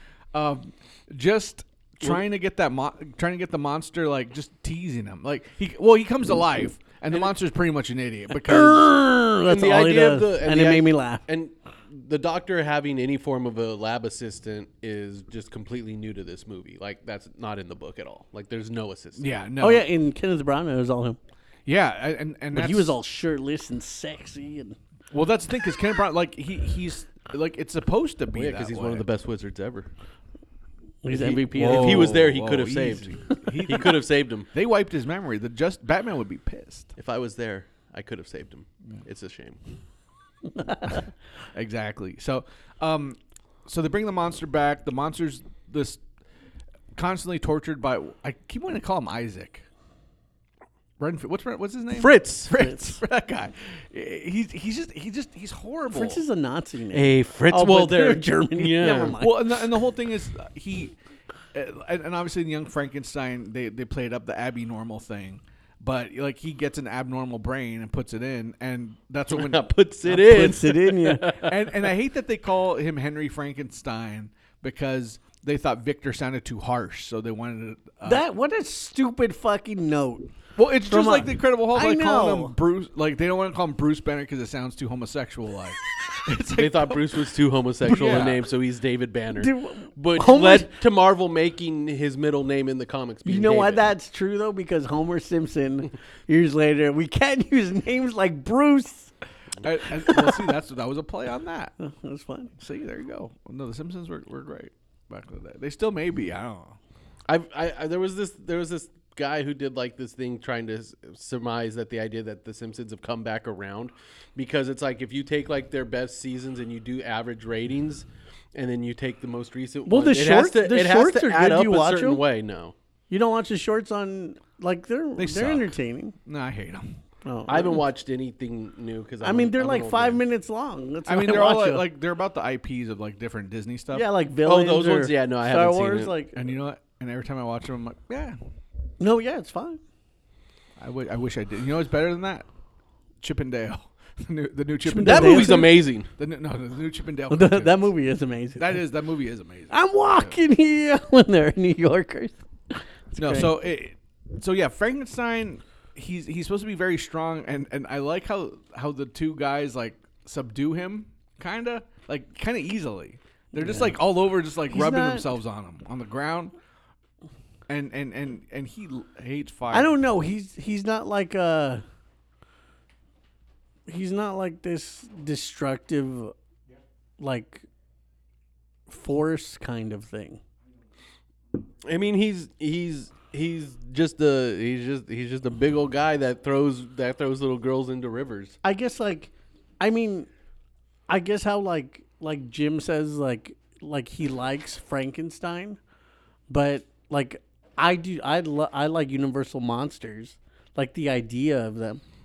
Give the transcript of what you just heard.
um, just trying to get that mo- trying to get the monster like just teasing him. Like he well he comes to life, and the monster's pretty much an idiot because Brrr, That's the all he idea of does, the- and, the it i- made me laugh. And the doctor having any form of a lab assistant is just completely new to this movie. Like that's not in the book at all. Like there's no assistant. yeah no Oh yeah, in Kenneth Branagh it was all him, yeah and and, and but he that's- was all shirtless and sexy and. well that's the thing because Ken Brown like he he's like it's supposed to be Yeah, because because he's one of the best wizards ever. He's If he- MVP. If he was there, he Whoa, could have whoa, saved. easy. He, could have saved him. They wiped his memory. The just Batman would be pissed. If I was there, I could have saved him. It's a shame. Exactly. So, um, so they bring the monster back. The monster's this constantly tortured by. I keep wanting to call him Isaac. Renfield. What's Ren- what's his name? Fritz. Fritz. That guy. He's he's just he's just he's horrible. Fritz is a Nazi name. Hey, Fritz. Oh, well, but they're there, Germany. Yeah. Never mind. well, and the, and the whole thing is uh, he, uh, and, and obviously in Young Frankenstein they they played up the Abby normal thing, but like he gets an abnormal brain and puts it in, and that's what when Puts it in. Puts it in you. and and I hate that they call him Henry Frankenstein because they thought Victor sounded too harsh, so they wanted to. Uh, That what a stupid fucking note. well, it's From just like a- the Incredible Hulk, I like calling know. him Bruce. Like they don't want to call him Bruce Banner because it sounds too homosexual. Like it's They like, thought Bruce was too homosexual Yeah. in name, so he's David Banner. Dude, but Homer- led to Marvel making his middle name in the comics. You being know why David. that's true though? Because Homer Simpson, years later, we can't use names like Bruce. I, I, well, see, that's that was a play on that. That's funny. See, there you go. No, the Simpsons were, were great back in the day. They still may be. I don't know. I, I, I there was this there was this guy who did like this thing trying to s- surmise that the idea that the Simpsons have come back around because it's like if you take like their best seasons and you do average ratings and then you take the most recent Well, one, the it has short- to, the it shorts has to are add good. up You a watch certain them? way no You don't watch the shorts on like they're they are they suck. are entertaining. No, I hate them. Oh, I haven't watched anything new because I mean they're like five minutes long. That's I why mean, they're all watch like, 'em. like they're about the IPs of like different Disney stuff. yeah, like villains. those or ones, yeah, no, I Star haven't seen Wars, it. Like And you know what? And every time I watch them, I'm like, yeah, no, yeah, it's fine. I wi- I wish I did. You know what's better than that? Chippendale. The new, the new Chippendale. That That They movie's movie's do. amazing. The new, no, the new Chippendale. that that movie is amazing. That is that movie is amazing. I'm walking here when they're New Yorkers. no, great. so it, so yeah, Frankenstein. He's he's supposed to be very strong, and and I like how how the two guys like subdue him, kind of like kind of easily. They're just like all over, just like rubbing not- themselves on him on the ground. And and and and he l- hates fire. I don't know. He's he's not like a. He's not like this destructive, like force kind of thing. I mean he's he's he's just a he's just he's just a big old guy that throws that throws little girls into rivers. I guess like, I mean, I guess how like like Jim says like like he likes Frankenstein, but like I do I lo- I like Universal monsters, like the idea of them.